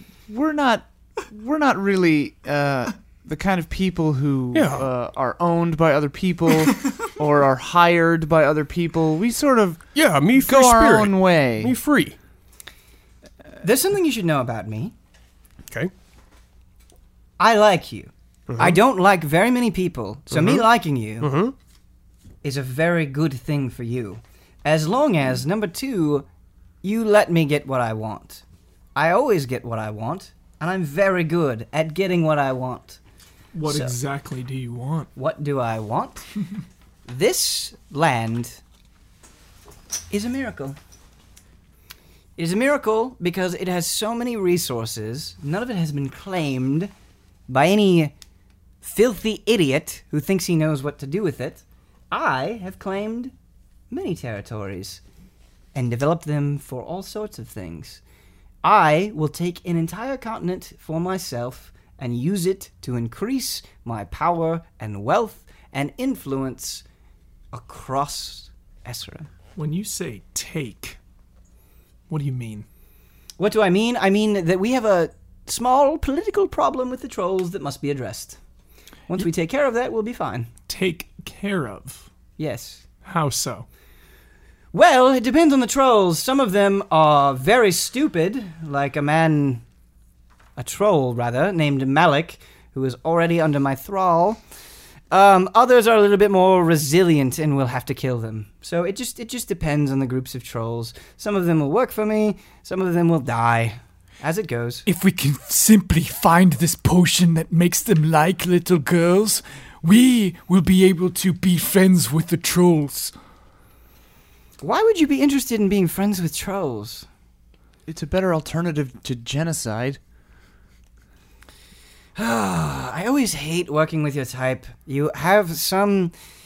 we're not we're not really uh, the kind of people who Yeah. uh, are owned by other people or are hired by other people. We sort of Yeah, me free go our spirit. own way. Me free. There's something you should know about me. Okay. I like you. I don't like very many people, so me liking you is a very good thing for you. As long as, number two, you let me get what I want. I always get what I want, and I'm very good at getting what I want. What So- exactly do you want? What do I want? this land is a miracle. It is a miracle because it has so many resources. None of it has been claimed by any filthy idiot who thinks he knows what to do with it. I have claimed many territories and developed them for all sorts of things. I will take an entire continent for myself and use it to increase my power and wealth and influence across Esra. When you say take, what do you mean? What do I mean? I mean that we have a small political problem with the trolls that must be addressed. Once we take care of that, we'll be fine. Take care of. Yes. How so? Well, it depends on the trolls. Some of them are very stupid, like a man, a troll rather, named Malik, who is already under my thrall. Um, others are a little bit more resilient, and we'll have to kill them. So it just it just depends on the groups of trolls. Some of them will work for me. Some of them will die, as it goes. if we can simply find this potion that makes them like little girls, we will be able to be friends with the trolls. Why would you be interested in being friends with trolls? It's a better alternative to genocide. I always hate working with your type. You have some